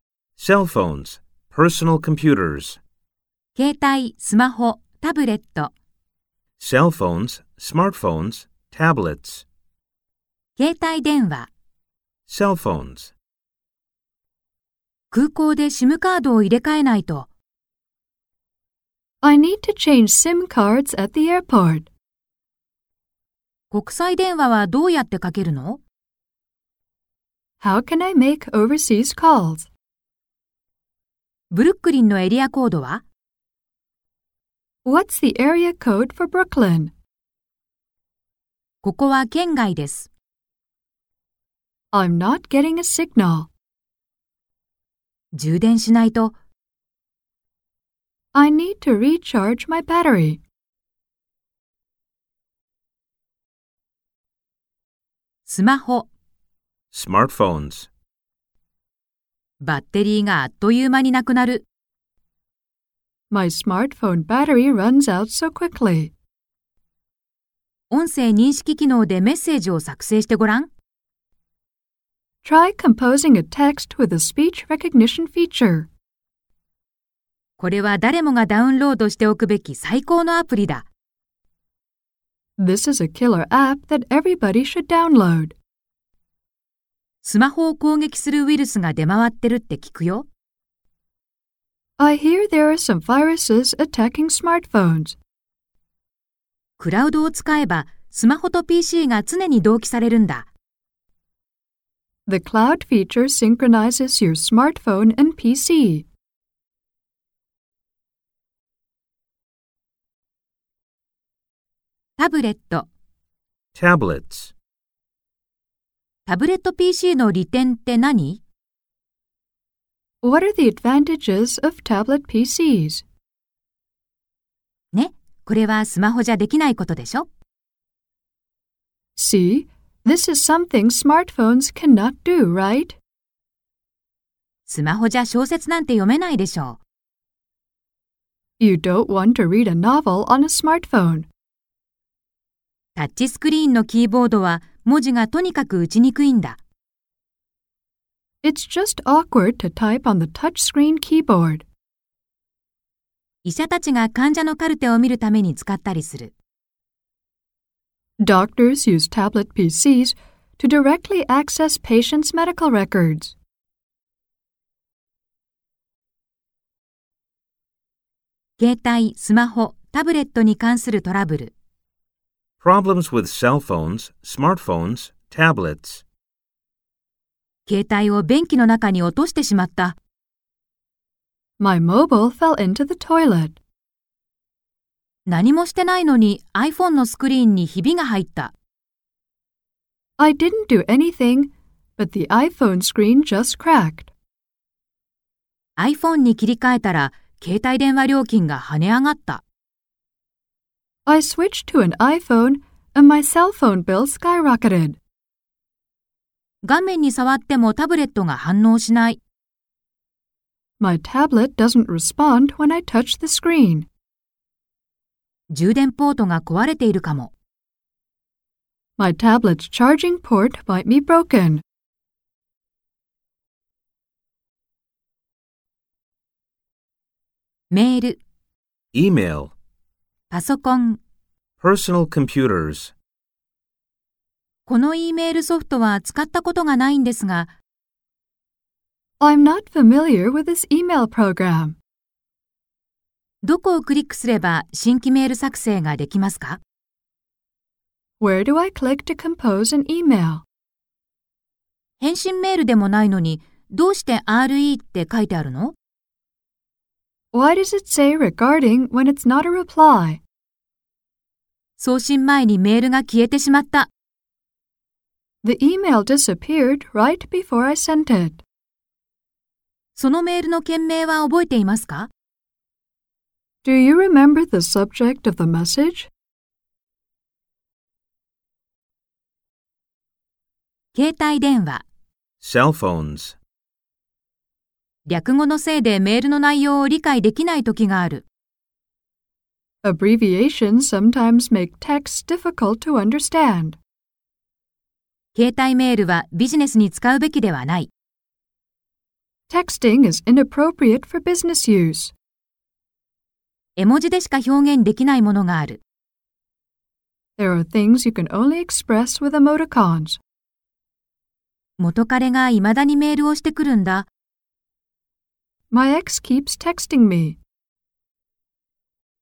Cell phones, personal computers, 携帯、スマホ、タブレット、 cell phones, smartphones, tablets, 携帯電話、 cell phones. 空港で SIM カードを入れ替えないと、 I need to change SIM cards at the airport. 国際電話はどうやってかけるの How can I make overseas calls? ブルックリンのエリアコードは What's the area code for Brooklyn? ここは県外です。 I'm not getting a signal. 充電しないと、 I need to recharge my battery. スマホ、 Smartphones. バッテリーがあっという間になくなる。 My smartphone battery runs out so quickly. 音声認識機能でメッセージを作成してごらん。 Try composing a text with a speech recognition feature. これは誰もがダウンロードしておくべき最高のアプリだ。 This is a killer app that everybody should download. スマホを攻撃するウイルスが出回ってるって聞くよ。 I hear there are some viruses attacking smartphones. クラウドを使えば、スマホと PC が常に同期されるんだ。 The cloud feature synchronizes your smartphone and PC. タブレット。 Tablets. タブレット PC の利点って何 What are the advantages of tablet PCs? ね。これはスマホじゃできないことでしょ See, this is something smartphones cannot do, right? スマホじゃ小説なんて読めないでしょう。 You don't want to read a novel on a smartphone. タッチスクリーンのキーボードは文字がとにかく打ちにくいんだ。 It's just awkward to type on the touchscreen keyboard. 医者たちが患者のカルテを見るために使ったりする。 Doctors use tablet PCs to directly access patients' medical records. 携帯、スマホ、タブレットに関するトラブル。 Problems with cell phones, smartphones, tablets. 携帯を便器の中に落としてしまった。 My mobile fell into the toilet. 何もしてないのに iPhone のスクリーンにひびが入った。 I didn't do anything, but the iPhone screen just cracked. iPhone に切り替えたら携帯電話料金が跳ね上がった。 I switched to an iPhone and my cell phone bill skyrocketed. 画面に触ってもタブレットが反応しない。 My tablet doesn't respond when I touch the screen. 充電ポートが壊れているかも。 My tablet's charging port might be broken. メール、 Email. パソコン。 Personal computers. この E メールソフトは使ったことがないんですが、 I'm not familiar with this email program. どこをクリックすれば新規メール作成ができますか Where do I click to compose an email? 返信メールでもないのに、どうして RE って書いてあるの Why does it say regarding when it's not a reply? 送信前にメールが消えてしまった。 The email disappeared right before I sent it. そのメールの件名は覚えていますか Do you remember the subject of the message? 携帯電話。 Cell phones. 略語のせいでメールの内容を理解できない時がある。 Abbreviations sometimes make texts difficult to understand. 携帯メールはビジネスに使うべきではない。 Texting is inappropriate for business use. 絵文字でしか表現できないものがある。 There are things you can only express with emoticons. 元彼が未だにメールをしてくるんだ。 My ex keeps texting me.